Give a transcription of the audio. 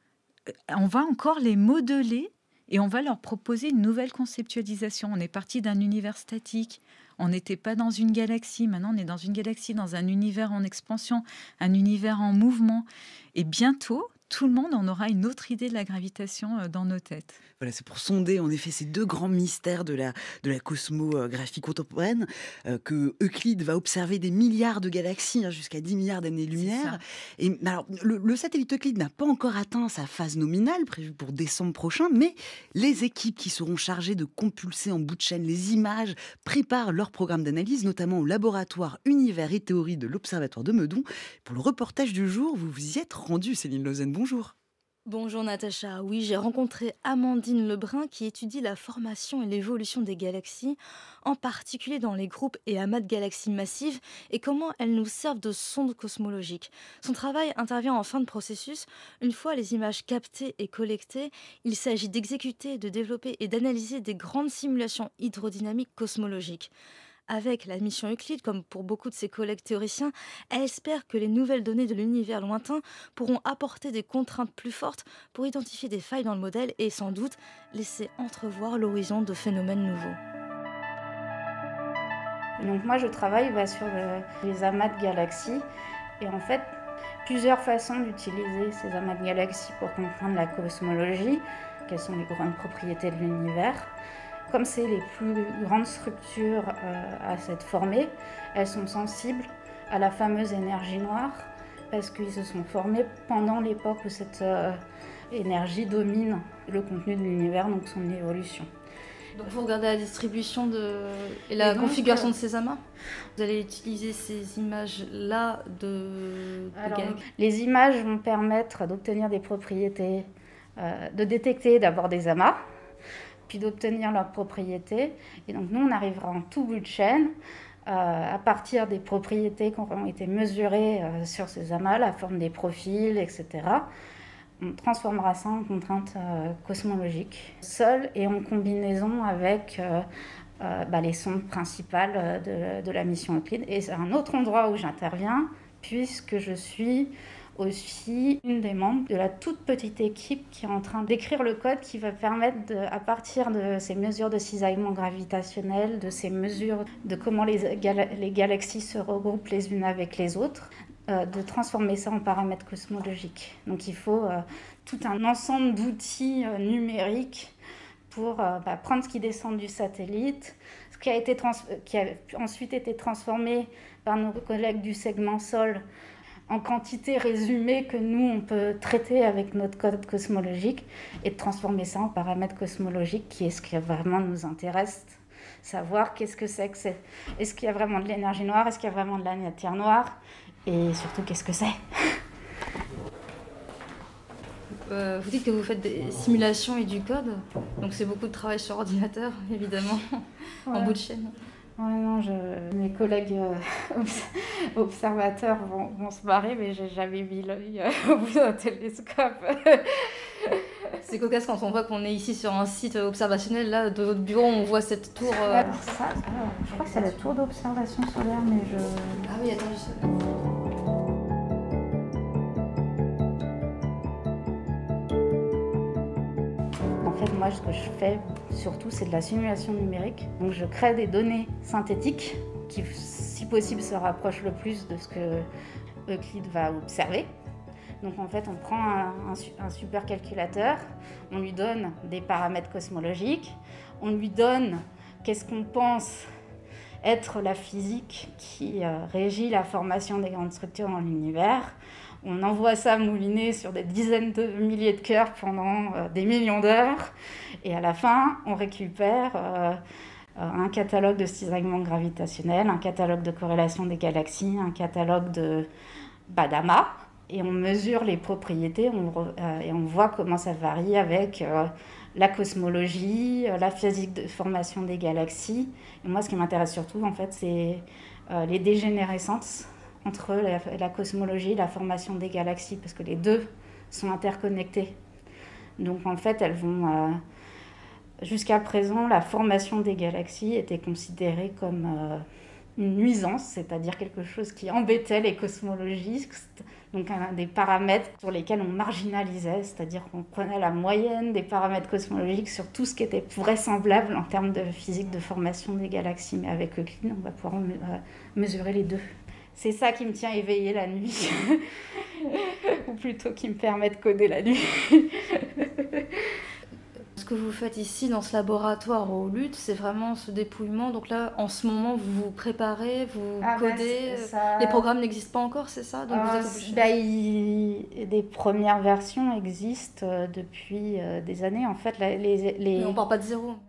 euh, on va encore les modeler et on va leur proposer une nouvelle conceptualisation. On est parti d'un univers statique. On n'était pas dans une galaxie. Maintenant, on est dans une galaxie, dans un univers en expansion, un univers en mouvement. Et bientôt, tout le monde en aura une autre idée de la gravitation euh, dans nos têtes. Voilà, c'est pour sonder en effet ces deux grands mystères de la, de la cosmographie contemporaine euh, que Euclide va observer des milliards de galaxies hein, jusqu'à 10 milliards d'années-lumière. Et alors, le, satellite Euclide n'a pas encore atteint sa phase nominale prévue pour décembre prochain, mais les équipes qui seront chargées de compulser en bout de chaîne les images préparent leur programme d'analyse, notamment au laboratoire Univers et Théorie de l'Observatoire de Meudon. Pour le reportage du jour, vous vous y êtes rendu, Céline Lausanne. Bonjour. Bonjour Natacha. Oui, j'ai rencontré Amandine Lebrun qui étudie la formation et l'évolution des galaxies, en particulier dans les groupes et amas de galaxies massives, et comment elles nous servent de sonde cosmologique. Son travail intervient en fin de processus. Une fois les images captées et collectées, il s'agit d'exécuter, de développer et d'analyser des grandes simulations hydrodynamiques cosmologiques. Avec la mission Euclide, comme pour beaucoup de ses collègues théoriciens, elle espère que les nouvelles données de l'univers lointain pourront apporter des contraintes plus fortes pour identifier des failles dans le modèle et sans doute laisser entrevoir l'horizon de phénomènes nouveaux. Donc moi je travaille bah, sur les amas de galaxies et en fait plusieurs façons d'utiliser ces amas de galaxies pour comprendre la cosmologie, quelles sont les grandes propriétés de l'univers. Comme c'est les plus grandes structures euh, à s'être formées, elles sont sensibles à la fameuse énergie noire parce qu'ils se sont formés pendant l'époque où cette euh, énergie domine le contenu de l'univers, donc son évolution. Donc vous regardez la distribution de... et la configuration euh, de ces amas Vous allez utiliser ces images-là de... les images vont permettre d'obtenir des propriétés, de détecter d'abord des amas, puis d'obtenir leurs propriétés. Et donc nous, on arrivera en tout bout de chaîne euh, à partir des propriétés qui ont été mesurées euh, sur ces amas, la forme des profils, etc. On transformera ça en contrainte euh, cosmologique, seule et en combinaison avec bah, les sondes principales de, de la mission Euclide. Et c'est un autre endroit où j'interviens, puisque je suis aussi une des membres de la toute petite équipe qui est en train d'écrire le code qui va permettre, à partir de ces mesures de cisaillement gravitationnel, de ces mesures de comment les, galaxies se regroupent les unes avec les autres, euh, de transformer ça en paramètres cosmologiques. Donc il faut euh, tout un ensemble d'outils euh, numériques pour bah, prendre ce qui descend du satellite, ce qui a, été qui a ensuite été transformé par nos collègues du segment Sol en quantité résumée que nous, on peut traiter avec notre code cosmologique et de transformer ça en paramètres cosmologiques qui est ce qui vraiment nous intéresse. Savoir qu'est-ce que c'est que c'est. Est-ce qu'il y a vraiment de l'énergie noire? Est-ce qu'il y a vraiment de la matière noire? Et surtout, qu'est-ce que c'est? Euh, vous dites que vous faites des simulations et du code, donc c'est beaucoup de travail sur ordinateur, évidemment, en bout de chaîne. Non, mes collègues euh, observateurs vont, se marrer, mais j'ai jamais mis l'œil euh, au bout d'un télescope. C'est cocasse quand on voit qu'on est ici sur un site observationnel. Là, de votre bureau, on voit cette tour. Euh, ça, je crois que c'est la tour d'observation solaire, mais je. Ah oui, attends, je moi, ce que je fais surtout, c'est de la simulation numérique. Donc, je crée des données synthétiques qui, si possible, se rapprochent le plus de ce que Euclide va observer. Donc, en fait, on prend un, supercalculateur, on lui donne des paramètres cosmologiques, on lui donne qu'est-ce qu'on pense être la physique qui euh, régit la formation des grandes structures dans l'univers. On envoie ça mouliner sur des dizaines de milliers de cœurs pendant euh, des millions d'heures. Et à la fin, on récupère euh, un catalogue de cisaillement gravitationnel, un catalogue de corrélation des galaxies, un catalogue de Badama. Et on mesure les propriétés euh, et on voit comment ça varie avec la cosmologie, la physique de formation des galaxies. Et moi, ce qui m'intéresse surtout, en fait, c'est les dégénérescences entre la, cosmologie et la formation des galaxies, parce que les deux sont interconnectés. Donc en fait, elles vont... Euh, jusqu'à présent, la formation des galaxies était considérée comme euh, une nuisance, c'est-à-dire quelque chose qui embêtait les cosmologistes, donc un des paramètres sur lesquels on marginalisait, c'est-à-dire qu'on prenait la moyenne des paramètres cosmologiques sur tout ce qui était vraisemblable en termes de physique de formation des galaxies. Mais avec Euclide, on va pouvoir euh, mesurer les deux c'est ça qui me tient éveillée la nuit, ou plutôt qui me permet de coder la nuit. ce que vous faites ici dans ce laboratoire au LUT, c'est vraiment ce dépouillement. Donc là, en ce moment, vous vous préparez, vous ah bah, codez. Les programmes n'existent pas encore, c'est ça? Donc ah, bah, Des premières versions existent euh, depuis euh, des années. En fait, les, les... Mais on part pas de zéro.